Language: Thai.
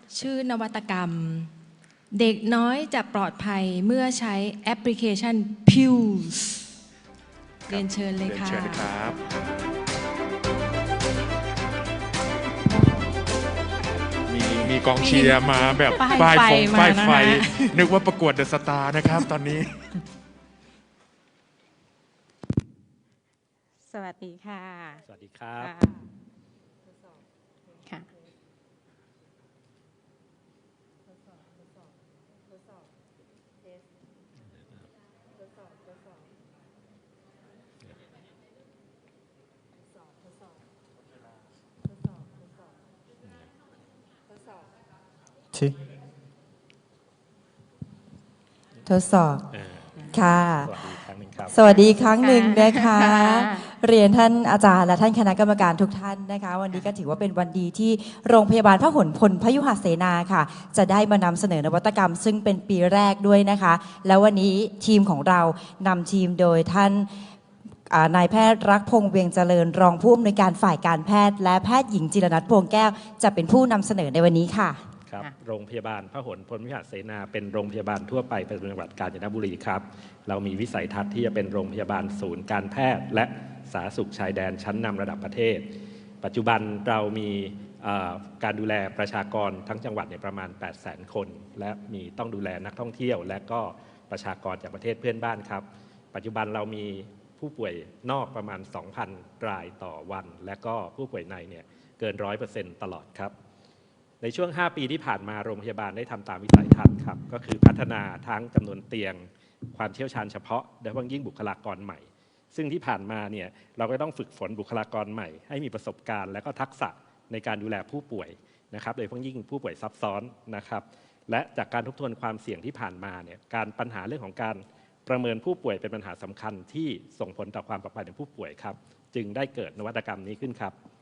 ชื่อนวัตกรรม เด็กน้อยจะปลอดภัยเมื่อใช้แอปพลิเคชัน Pulse เรียนเชิญเลยเรียนค่ะเชิญครับมีมีกองเชียร์มาแบบป้ายป้ายไฟฟงมาป้ายนะไฟฮะนึกว่าประกวดเดอะสตาร์นะครับตอนนี้ สวัสดีค่ะ สวัสดีครับค่ะชิทดสอบเออค่ะ สวัสดีอีกครั้งหนึ่งครับสวัสดีอีกครั้งหนึ่งนะคะค่ะ เรียนท่านอาจารย์และท่านคณะกรรมการทุกท่านนะคะ วันนี้ก็ถือว่าเป็นวันดีที่โรงพยาบาลพระหลพลพยุหเสนาค่ะ จะได้มานำเสนอนวัตกรรม ซึ่งเป็นปีแรกด้วยนะคะ แล้ววันนี้ทีมของเรานำทีมโดยท่านนายแพทย์รักพงษ์เวียงเจริญ รองผู้อำนวยการฝ่ายการแพทย์ และแพทย์หญิงจิรนัทพวงแก้ว จะเป็นผู้นำเสนอในวันนี้ค่ะครับโรงพยาบาลพระหลพลวิหารเสนา เป็นโรงพยาบาลทั่วไปประจำจังหวัดกาญจนบุรีครับ เรามีวิสัยทัศน์ที่จะเป็นโรงพยาบาลศูนย์การแพทย์และ สาธารณสุขชายแดนชั้นนำระดับประเทศ ปัจจุบันเรามีการดูแลประชากรทั้งจังหวัดเนี่ยประมาณ 8 0 0 0 0 0 คน และมีต้องดูแลนักท่องเที่ยว และก็ประชากรจากประเทศเพื่อนบ้านครับ ปัจจุบันเรามีผู้ป่วยนอกประมาณ 2,000 รายต่อวัน และก็ผู้ป่วยในเนี่ยเกิน 100%ตลอดครับ ในช่วง 5 ปีที่ผ่านมาโรงพยาบาลได้ทำตามวิสัยทัศน์ครับ ก็คือพัฒนาทั้งจำนวนเตียง ความเชี่ยวชาญเฉพาะโดยเฉพายิ่งบุคลากรใหม่ ซึ่งที่ผ่านมาเนี่ยเราก็ต้องฝึกฝนบุคลากรใหม่ ให้มีประสบการณ์และก็ทักษะในการดูแลผู้ป่วยนะครับโดยเฉพาะยิ่งผู้ป่วยซับซ้อนนะครับและจากการทบทวนความเสี่ยงที่ผ่านมาเนี่ยการปัญหาเรื่องของการประเมินผู้ป่วยเป็นปัญหาสำคัญที่ส่งผลต่อความปลอดภัยของผู้ป่วยครับ จึงได้เกิดนวัตกรรมนี้ขึ้นครับ